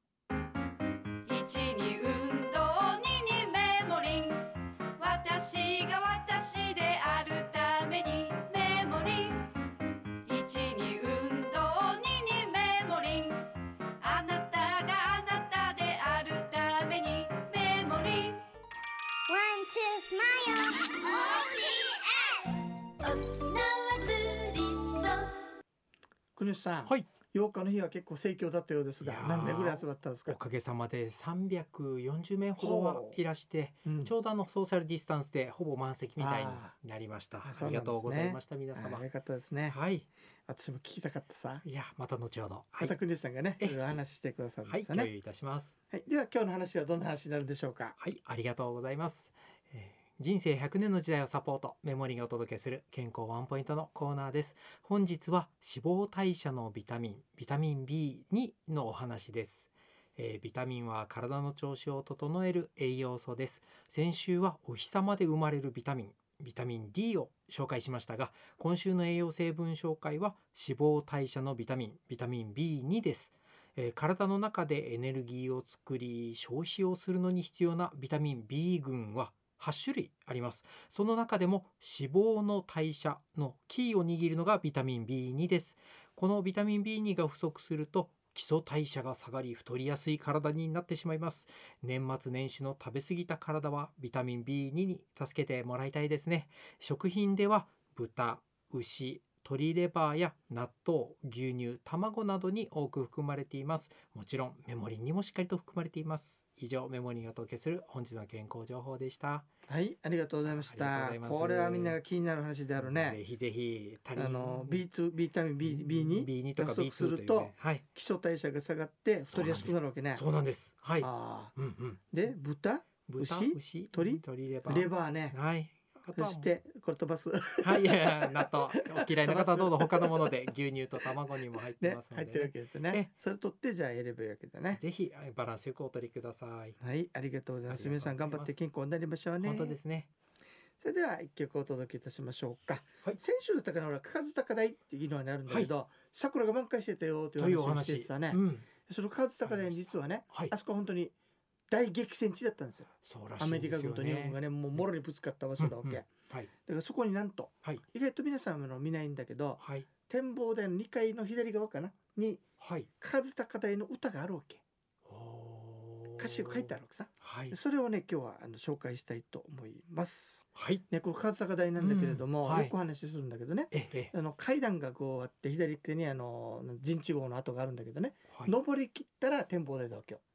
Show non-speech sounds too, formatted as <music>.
一に運動二にメモリン私が私であるためにメモリン一に運動二にメモリンあなたがあなたであるためにメモリン One, two, smile. OPS. 沖縄ツーリスト。国吉さん、はい8日の日は結構盛況だったようですがいやー何名ぐらい集まったんですかお、かげさまで340名ほどはいらしてうんちょうどあのソーシャルディスタンスでほぼ満席みたいにあなりましたああそうなりんですがねとうございました皆様あーよかったですね、はい私も聞きたかったさいやまた後ほどはまいた国吉さんがね、えい、ろいろ話してくださるんはでいすよね、共はい有いたしますでは今日の話はどんな話になるでしょうかはい、ありがとうございます。えー人生100年の時代をサポート、メモリーがお届けする健康ワンポイントのコーナーです。本日は脂肪代謝のビタミン、ビタミン B2 のお話です。えービタミンは体の調子を整える栄養素です。先週はお日様で生まれるビタミン、ビタミン D を紹介しましたが、今週の栄養成分紹介は脂肪代謝のビタミン、ビタミン B2 です。えー体の中でエネルギーを作り消費をするのに必要なビタミン B 群は8種類ありますその中でも脂肪の代謝のキーを握るのがビタミン B2 ですこのビタミン B2 が不足すると基礎代謝が下がり太りやすい体になってしまいます年末年始の食べ過ぎた体はビタミン B2 に助けてもらいたいですね食品では豚牛鶏レバーや納豆牛乳卵などに多く含まれていますもちろんメモリンにもしっかりと含まれています以上メモリンがお届けする本日の健康情報でしたはいありがとうございましありたがとうございますこれはみんなが気になる話であるぜねひぜひ足りんあの B2 ビタミン B B2 B2 とか不足 B2 するとというねはい基礎代謝が下がって太りやすくなるわけねそうなんですはいあうんうんーで豚豚牛牛鶏鶏レバーレバーねはいあとそはもうしてこれ飛ばすはいいやいや納豆お嫌いな方はどうぞ他のも <laughs> ので牛乳と卵にも入ってねますの入で、ってるわけですよねえそれ取ってじゃあ選べるわけだねぜひあバランスよくお取りください、はいありがとうございますあり皆がとさうんございます頑張って健康になりましょうね本当ですねそれでは一曲お届けいたしましょうか、はい先週だったかなほら数高台っていうのになるんだけど、桜が満開してたよとといいううお話をし話てたね、うん、その数高台に実はねはいあそこ本当に大激戦地だったんですよそうらしアいんメですリよねカ軍と日本がねもうもろにぶつかった場所だわけ、うんうんだはいからそこになんとはい意外と皆さんの見ないんだけどはい展望台の2階の左側かなにはい数高台の歌があるわけおー歌詞が書いてあるわけさはいそれをね今日はあの紹介したいと思いますはいねこの数高台なんだけれどうも、んはいよくお話しするんだけどねええあの階段がこうあって左手にあの陣地号の跡があるんだけどね、はい登り切ったら展望台だわけよ、